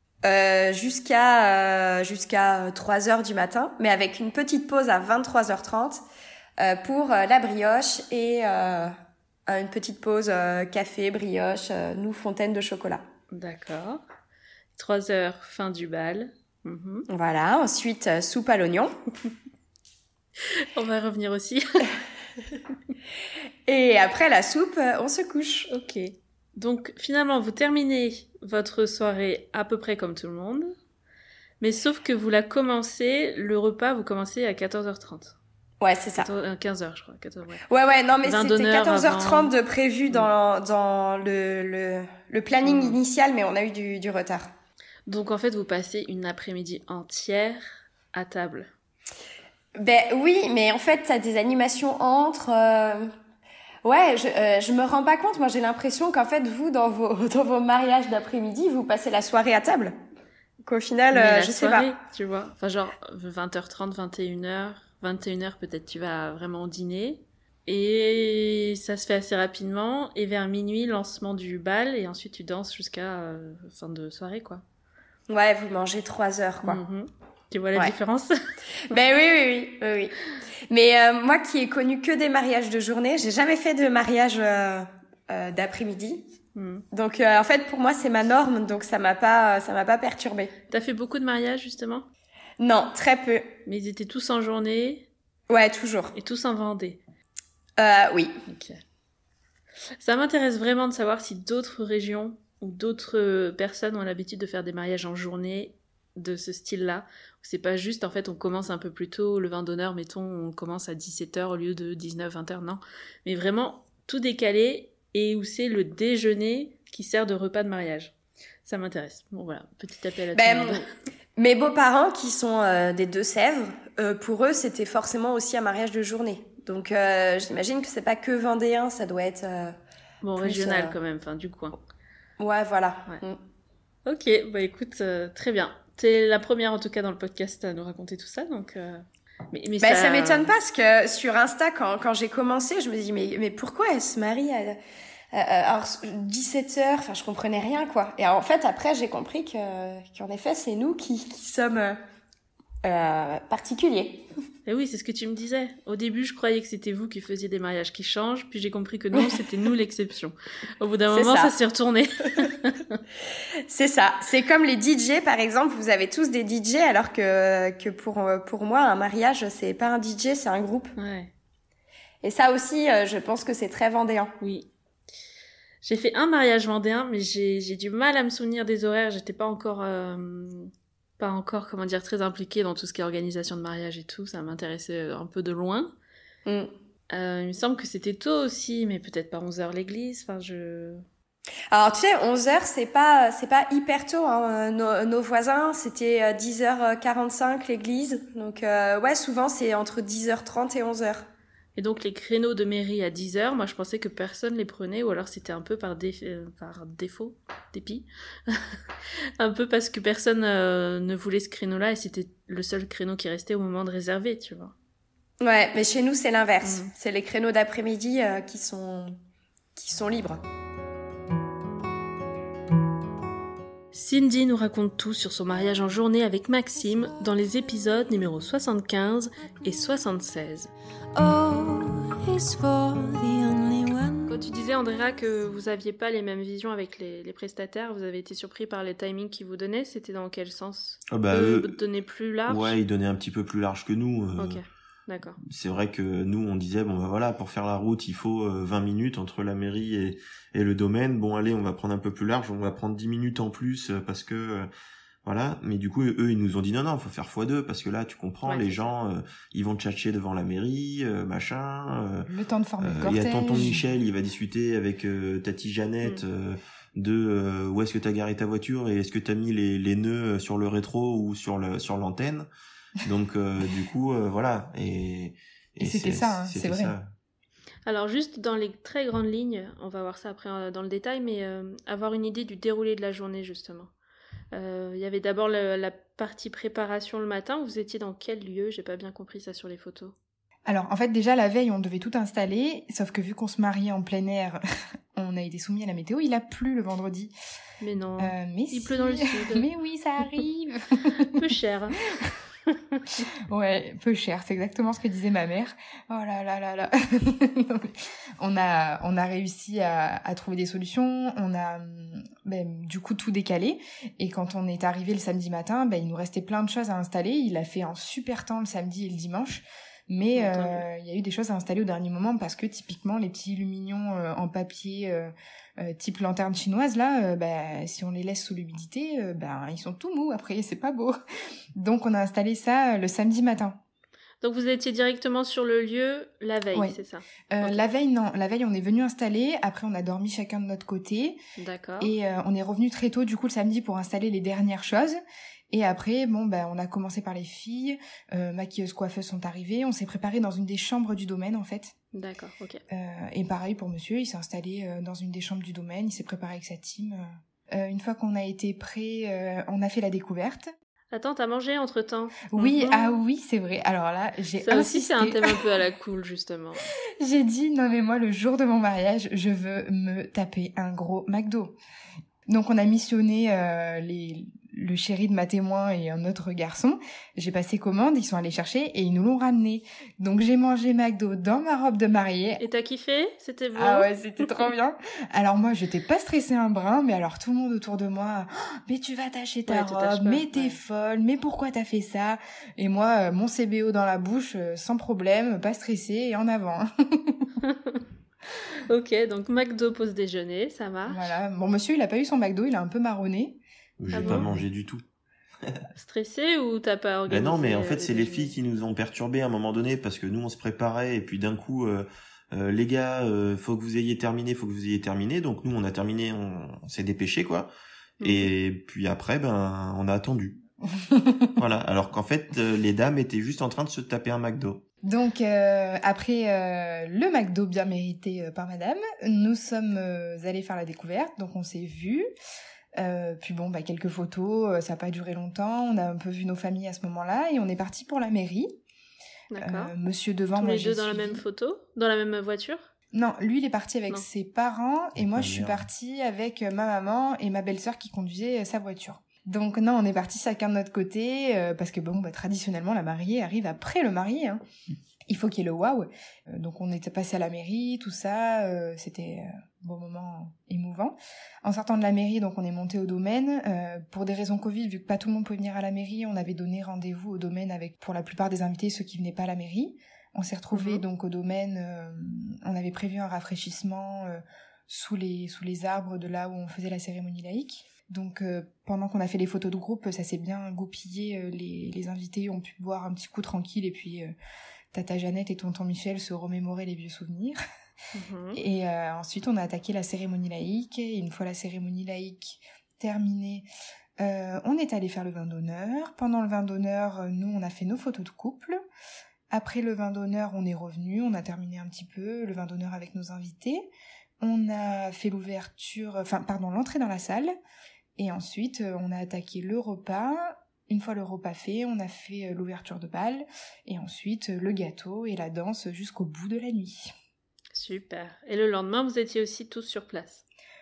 Euh, jusqu'à euh, jusqu'à 3h du matin, mais avec une petite pause à 23h30 euh, pour euh, la brioche et euh, une petite pause euh, café, brioche, euh, nous, fontaine de chocolat. D'accord. 3 heures, fin du bal. Mhm. Voilà, ensuite soupe à l'oignon. On va revenir aussi. Et après la soupe, on se couche. ok. Donc finalement, vous terminez votre soirée à peu près comme tout le monde. Mais sauf que vous la commencez, le repas, vous commencez à 14h30. Ouais, c'est ça. 14, euh, 15h, je crois. 14, ouais. Ouais, ouais, non, mais c'était d'honneur 14h30 avant. de prévu dans, dans le, le, le planning Mm. initial, mais on a eu du, du retard. Donc en fait, vous passez une après-midi entière à table. Ben oui, mais en fait, t'as des animations entre. euh, Ouais, je, euh, je me rends pas compte. Moi, j'ai l'impression qu'en fait, vous, dans vos, dans vos mariages d'après-midi, vous passez la soirée à table. Qu'au final, euh, la je sais pas. tu vois. Enfin, genre 20h30, 21h. 21h, peut-être tu vas vraiment dîner. Et ça se fait assez rapidement. Et vers minuit, lancement du bal. Et ensuite, tu danses jusqu'à euh, fin de soirée, quoi. Ouais, vous mangez trois heures, quoi. Mhm. Tu vois la Ouais. différence? Ben oui, oui, oui, oui. Mais euh, moi qui ai connu que des mariages de journée, j'ai jamais fait de mariage euh, euh, d'après-midi. Hmm. Donc en fait pour moi c'est ma norme, donc ça m'a pas ça m'a pas perturbée. T'as fait beaucoup de mariages justement? Non, très peu. Mais ils étaient tous en journée? Ouais, toujours. et tous en Vendée? Euh, oui. Ok. Ça m'intéresse vraiment de savoir si d'autres régions ou d'autres personnes ont l'habitude de faire des mariages en journée de ce style-là. C'est pas juste, en fait, on commence un peu plus tôt, le vin d'honneur, mettons, on commence à 17h au lieu de 19, 20h, non. Mais vraiment, tout décalé et où c'est le déjeuner qui sert de repas de mariage. Ça m'intéresse. Bon, voilà, petit appel à Ben, tout le monde. Mes beaux-parents qui sont euh, des Deux-Sèvres, euh, pour eux c'était forcément aussi un mariage de journée. Donc euh, j'imagine que c'est pas que vendéen, ça doit être. Bon, plus, régional quand même, enfin, du coin. Ouais, voilà. Ouais. Mm. Ok, bah écoute, très bien. T'es la première en tout cas dans le podcast à nous raconter tout ça, donc. euh, Mais, mais Bah, ça m'étonne pas parce que sur Insta, quand, quand j'ai commencé, je me dis mais, mais pourquoi elle se marie à, à- à- 17 heures Enfin, je comprenais rien quoi. Et en fait, après, j'ai compris que qu'en effet, c'est nous qui, qui sommes euh, euh, particuliers. Oui, c'est ce que tu me disais. Au début, je croyais que c'était vous qui faisiez des mariages qui changent, puis j'ai compris que non, c'était nous l'exception. Au bout d'un moment, ça. ça, s'est retourné. C'est ça. C'est comme les DJ, par exemple. Vous avez tous des DJ, alors que que pour pour moi, un mariage, c'est pas un DJ, c'est un groupe. Ouais, Et ça aussi, euh, je pense que c'est très vendéen. oui. J'ai fait un mariage vendéen, mais j'ai j'ai du mal à me souvenir des horaires. J'étais pas encore, euh, pas encore, comment dire, très impliquée dans tout ce qui est organisation de mariage et tout. Ça m'intéressait un peu de loin. Mm. Euh, il me semble que c'était tôt aussi, mais peut-être pas 11 heures l'église. Enfin, je. Alors tu sais, 11 heures, c'est pas c'est pas hyper tôt. Hein. Nos, nos voisins, c'était euh, 10h45 l'église. Donc euh, ouais, souvent c'est entre 10h30 et 11h. Et donc les créneaux de mairie à 10h, moi je pensais que personne les prenait, ou alors c'était un peu par, dé- euh, par défaut, dépit, un peu parce que personne euh, ne voulait ce créneau-là et c'était le seul créneau qui restait au moment de réserver, tu vois. Ouais, mais chez nous c'est l'inverse. Mm. C'est les créneaux d'après-midi euh, qui sont qui sont libres. Cindy nous raconte tout sur son mariage en journée avec Maxime dans les épisodes numéro 75 et 76. Oh, he's for the only one. Quand tu disais, Andrea, que vous aviez pas les mêmes visions avec les, les prestataires, vous avez été surpris par les timings qu'ils vous donnaient, c'était dans quel sens? Ah bah, Eux eux- donnaient plus large? Ouais, ils donnaient un petit peu plus large que nous. euh, Ok, d'accord. C'est vrai que nous, on disait, bon bah voilà, pour faire la route, il faut euh, 20 minutes entre la mairie et, et le domaine. Bon allez, on va prendre un peu plus large, on va prendre 10 minutes en plus euh, parce que... euh, voilà, mais du coup, eux, ils nous ont dit non, non, faut faire x2 parce que là, tu comprends, Ouais, les gens, euh, ils vont tchatcher devant la mairie, euh, machin. euh, Le temps de former Euh, le Il y a tonton Michel, il va discuter avec euh, tati Jeannette Mm. euh, de euh, où est-ce que t'as garé ta voiture et est-ce que t'as mis les, les nœuds sur le rétro ou sur le sur l'antenne. Donc euh, du coup euh, voilà et, Et c'était ça, hein, c'est vrai. ça. Alors juste dans les très grandes lignes, on va voir ça après euh, dans le détail, mais euh, avoir une idée du déroulé de la journée justement. Euh, Il y avait d'abord la partie préparation le matin. Vous étiez dans quel lieu? J'ai pas bien compris ça sur les photos. Alors, en fait, déjà, la veille, on devait tout installer, sauf que vu qu'on se mariait en plein air, on a été soumis à la météo. Il a plu le vendredi. Mais non, Euh, mais il si. pleut dans le sud. mais oui, ça arrive. peu cher. Ouais, peu cher, c'est exactement ce que disait ma mère. Oh là là là là. On a on a réussi à, à trouver des solutions. On a hum, ben, du coup tout décalé. Et quand on est arrivé le samedi matin, ben, il nous restait plein de choses à installer. Il a fait un super temps le samedi et le dimanche. Mais euh, il y a eu des choses à installer au dernier moment parce que typiquement les petits lumignons euh, en papier euh, type lanterne chinoise là, bah, si on les laisse sous l'humidité, ben ils sont tout mous après, c'est pas beau. Donc on a installé ça le samedi matin. Donc vous étiez directement sur le lieu la veille, Ouais. c'est ça? Euh. La veille non, la veille on est venu installer. Après on a dormi chacun de notre côté D'accord. et euh, on est revenu très tôt du coup le samedi pour installer les dernières choses. Et après bon ben on a commencé par les filles, euh, maquilleuses, coiffeuses sont arrivées. On s'est préparé dans une des chambres du domaine en fait. D'accord, ok. Euh, et pareil pour monsieur, il s'est installé euh, dans une des chambres du domaine, il s'est préparé avec sa team. euh. Euh, une fois qu'on a été prêt, euh, on a fait la découverte. Attends, t'as mangé entre temps Oui, Mhm. ah oui, c'est vrai. Alors là, j'ai Ça aussi, c'est un thème un peu à la cool, justement. J'ai dit non mais moi le jour de mon mariage, je veux me taper un gros McDo. Donc on a missionné euh, les le chéri de ma témoin et un autre garçon. J'ai passé commande, ils sont allés chercher et ils nous l'ont ramené. Donc j'ai mangé McDo dans ma robe de mariée. Et t'as kiffé? C'était bon? Ah ouais, c'était trop bien. Alors moi, j'étais pas stressée un brin, mais alors tout le monde autour de moi, Oh, mais tu vas tâcher ta Ouais, robe, pas, mais t'es ouais. folle, mais pourquoi t'as fait ça? Et moi, euh, mon CBO dans la bouche, euh, sans problème, pas stressée et en avant. Ok, donc McDo pause déjeuner, ça marche. voilà. Bon, monsieur, il a pas eu son McDo, il a un peu marronné. J'ai Ah pas bon mangé du tout. Stressé ou t'as pas Ben organisé non, mais en fait, c'est les filles qui nous ont perturbés à un moment donné parce que nous, on se préparait et puis d'un coup, euh, euh, les gars, euh, faut que vous ayez terminé, faut que vous ayez terminé. Donc nous, on a terminé, on, on s'est dépêché quoi. Mhm. Et puis après, ben, on a attendu. voilà. Alors qu'en fait, euh, les dames étaient juste en train de se taper un McDo. Donc euh, après euh, le McDo bien mérité euh, par Madame, nous sommes euh, allés faire la découverte, donc on s'est vus. Euh, puis bon, bah, quelques photos, euh, ça n'a pas duré longtemps. On a un peu vu nos familles à ce moment-là et on est parti pour la mairie. D'accord. Euh, monsieur devant, Tous moi les deux dans la même photo? Dans la même voiture? Non, lui il est parti avec Non. ses parents et moi je suis partie avec ma maman et ma belle-sœur qui conduisait sa voiture. Donc non, on est parti chacun de notre côté euh, parce que bon, bah, traditionnellement la mariée arrive après le marié. Hein. Il faut qu'il y ait le waouh. Euh, donc on était passé à la mairie, tout ça, euh, c'était euh, un bon moment émouvant. En sortant de la mairie, donc on est monté au domaine. Euh, pour des raisons Covid, vu que pas tout le monde pouvait venir à la mairie, on avait donné rendez-vous au domaine avec pour la plupart des invités ceux qui venaient pas à la mairie. On s'est retrouvés Mhm. donc au domaine. euh, on avait prévu un rafraîchissement euh, sous les sous les arbres de là où on faisait la cérémonie laïque. Donc euh, pendant qu'on a fait les photos de groupe, ça s'est bien goupillé. euh, les, les invités ont pu boire un petit coup tranquille et puis euh, Tata Jeannette et tonton Michel se remémorer les vieux souvenirs. Mhm. Et euh, ensuite, on a attaqué la cérémonie laïque. Et une fois la cérémonie laïque terminée, euh, on est allé faire le vin d'honneur. Pendant le vin d'honneur, euh, nous, on a fait nos photos de couple. Après le vin d'honneur, on est revenu, on a terminé un petit peu le vin d'honneur avec nos invités. On a fait l'ouverture, enfin, pardon, l'entrée dans la salle. Et ensuite, on a attaqué le repas. Une fois le repas fait, on a fait euh, l'ouverture de bal. Et ensuite, euh, le gâteau et la danse jusqu'au bout de la nuit. Super. Et le lendemain, vous étiez aussi tous sur place?